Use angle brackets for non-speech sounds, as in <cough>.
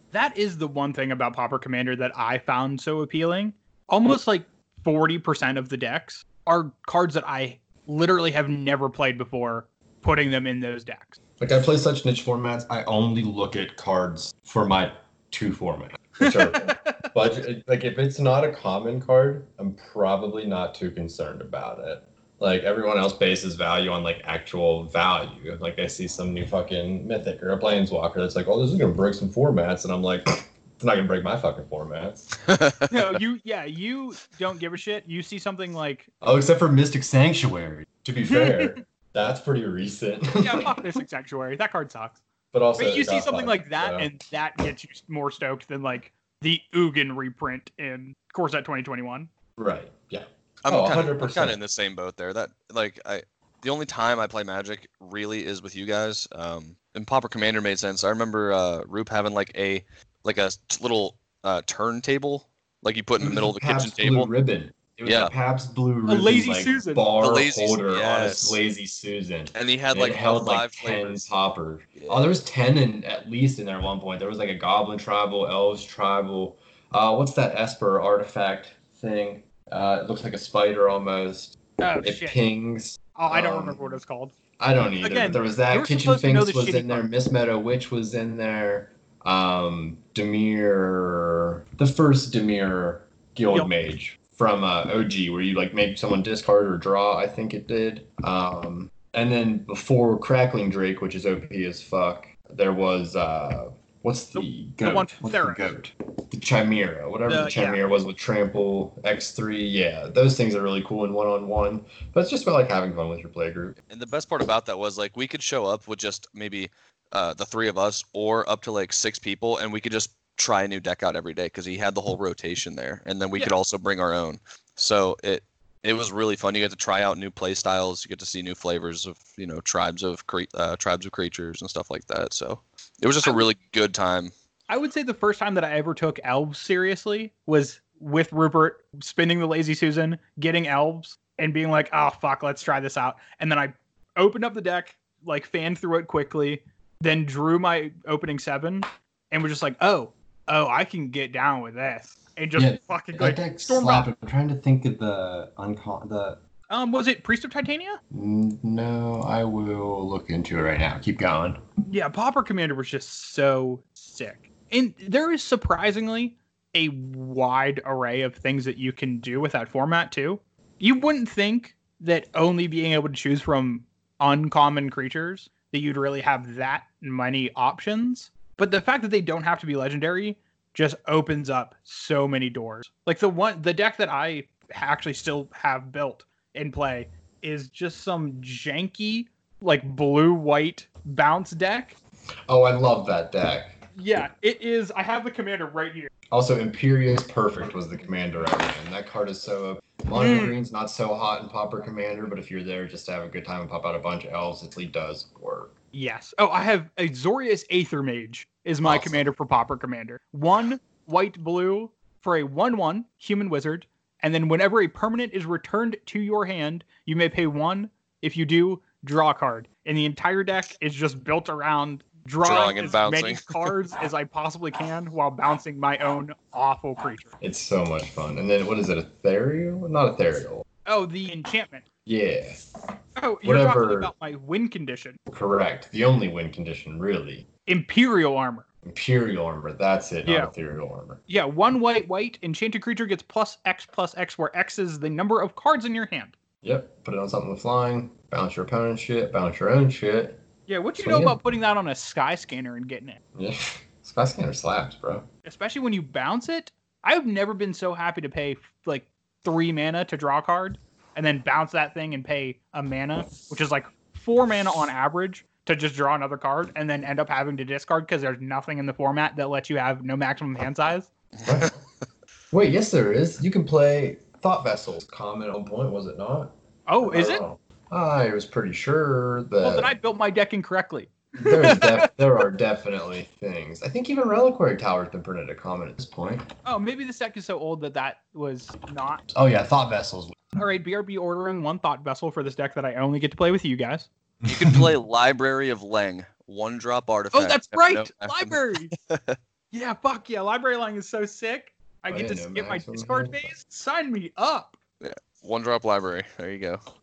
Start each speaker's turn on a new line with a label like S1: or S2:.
S1: That is the one thing about Popper Commander that I found so appealing. Almost like 40% of the decks are cards that I literally have never played before, putting them in those decks.
S2: Like I play such niche formats, I only look at cards for my two formats.
S1: <laughs>
S2: Which are budget like if it's not a common card, I'm probably not too concerned about it. Like everyone else bases value on like actual value. Like I see some new fucking mythic or a planeswalker that's like, oh, this is gonna break some formats, and I'm like, it's not gonna break my fucking formats.
S3: <laughs>
S1: no, you yeah, you don't give a shit. You see something like
S2: Oh, except for Mystic Sanctuary.
S1: <laughs>
S2: To be fair, that's pretty recent.
S1: yeah, fuck Mystic Sanctuary. That card sucks.
S2: <laughs> but also,
S1: But you
S2: it
S1: see
S2: got
S1: something
S2: fucked,
S1: like that,
S2: so.
S1: and that gets you more stoked than like the Ugin reprint in Corset 2021.
S2: Right. Yeah.
S3: I'm
S2: Oh,
S3: kind of
S2: 100%.
S3: in the same boat there. That like I the only time I play Magic really is with you guys. Um, and Popper Commander made sense. I remember uh, Roop having like a like a t- little uh, turntable like you put in the middle of the
S2: Pabst
S3: kitchen table.
S2: Blue ribbon. It was
S3: Yeah.
S2: a Pabst Blue ribbon.
S1: Lazy
S2: like,
S1: Susan.
S2: Bar
S3: The Lazy-
S2: holder on a
S3: yes.
S2: lazy Susan.
S3: And he had
S2: And
S3: like
S2: it held like
S3: five
S2: ten
S3: flavors.
S2: topper.
S3: Yeah.
S2: Oh, there was ten in at least in there at one point. There was like a goblin tribal, elves tribal. Uh, what's that Esper artifact thing? Uh, it looks like a spider almost.
S1: Oh
S2: it
S1: shit!
S2: pings.
S1: Oh, I don't
S2: um,
S1: remember what it's called.
S2: I don't either.
S1: Again,
S2: but there was
S1: you
S2: that.
S1: were
S2: Kitchen
S1: supposed to know
S2: Finks
S1: the
S2: was
S1: shitty
S2: in there.
S1: part.
S2: Miss Meadow Witch was in there. Um, Demir, the first Demir Guild
S1: Guild.
S2: Mage from uh, OG, where you like made someone discard or draw. I think it did. Um, and then before Crackling Drake, which is OP as fuck, there was uh, what's the, goat?
S1: one from
S2: what's the
S1: Theros.
S2: goat? The Chimera, whatever
S1: The-
S2: the Chimera was with Trample X three. Yeah, those things are really cool in one on one. But it's just about like having fun with your playgroup.
S3: And the best part about that was like we could show up with just maybe uh, the three of us or up to like six people, and we could just try a new deck out every day because he had the whole rotation there, and then we could also bring our own. So it it was really fun. You get to try out new play styles. You get to see new flavors of you know tribes of cre- uh, tribes of creatures and stuff like that. So it was just a really good time.
S1: I would say the first time that I ever took elves seriously was with Rupert spinning the Lazy Susan, getting elves, and being like, "Oh fuck, let's try this out." And then I opened up the deck, like fanned through it quickly, then drew my opening seven, and was just like, "Oh, oh, I can get down with this," and just
S2: Yeah,
S1: fucking
S2: I
S1: like
S2: think
S1: storm
S2: slap.
S1: rock.
S2: I'm trying to think of the uncon the.
S1: Um, was it Priest of Titania?
S2: N- No, I will look into it right now. Keep going.
S1: Yeah, Popper Commander was just so sick. And there is surprisingly a wide array of things that you can do with that format too. You wouldn't think that only being able to choose from uncommon creatures that you'd really have that many options, but the fact that they don't have to be legendary just opens up so many doors. Like the one the deck that I actually still have built and play is just some janky like blue white bounce deck
S2: Oh, I love that deck.
S1: yeah, it is. I have the commander right here.
S2: Also, Imperious Perfect was the commander I ran. That card is so up. Mono
S1: Mm.
S2: Green's not so hot in Popper Commander, but if you're there just to have a good time and pop out a bunch of elves, it really does work.
S1: Yes. Oh, I have Azorius Aether Mage is my
S2: Awesome.
S1: commander for Popper Commander. One white blue for a one-one human wizard, and then whenever a permanent is returned to your hand, you may pay one. If you do, draw a card, and the entire deck is just built around drawing,
S3: Drawing and
S1: as many
S3: bouncing.
S1: cards as I possibly <laughs> can while bouncing my own awful creature.
S2: It's so much fun. And then what is it, Ethereal? Not Ethereal.
S1: Oh, the enchantment.
S2: Yeah,
S1: Oh, you're talking
S2: Whatever.
S1: about my win condition.
S2: correct. The only win condition, really.
S1: Imperial armor.
S2: Imperial Armor. That's it,
S1: Yeah.
S2: not Ethereal Armor.
S1: Yeah, one white, white, enchanted creature gets plus X plus X, where X is the number of cards in your hand.
S2: Yep. Put it on something with flying. Bounce your opponent's shit. Bounce your own shit.
S1: Yeah, what you
S2: So,
S1: know
S2: yeah.
S1: about putting that on a sky scanner and getting it?
S2: Yeah. <laughs> Sky scanner slaps, bro.
S1: Especially when you bounce it. I've never been so happy to pay like three mana to draw a card and then bounce that thing and pay a mana, which is like four mana on average to just draw another card and then end up having to discard because there's nothing in the format that lets you have no maximum hand size.
S2: Wait, yes, there is. You can play Thought Vessels. Comment on point, was it not?
S1: Oh, is it?
S2: I was pretty sure that
S1: Well, then I built my deck incorrectly.
S2: <laughs> there's def- there are definitely things. I think even Reliquary Tower's been printed a comment at this point.
S1: Oh, maybe this deck is so old that that was not
S2: Oh yeah, Thought Vessels.
S1: All right, BRB ordering one thought vessel for this deck that I only get to play with you guys.
S3: You could play Library of Leng, one drop artifact.
S1: Oh, that's
S3: Never know
S1: right,
S3: after-
S1: library. <laughs> yeah, fuck yeah, library line is so sick. I
S2: Oh,
S1: get
S2: yeah,
S1: to
S2: no
S1: get my
S2: maximum
S1: discard
S2: hand.
S1: phase. Sign me up.
S3: One drop library. There you go.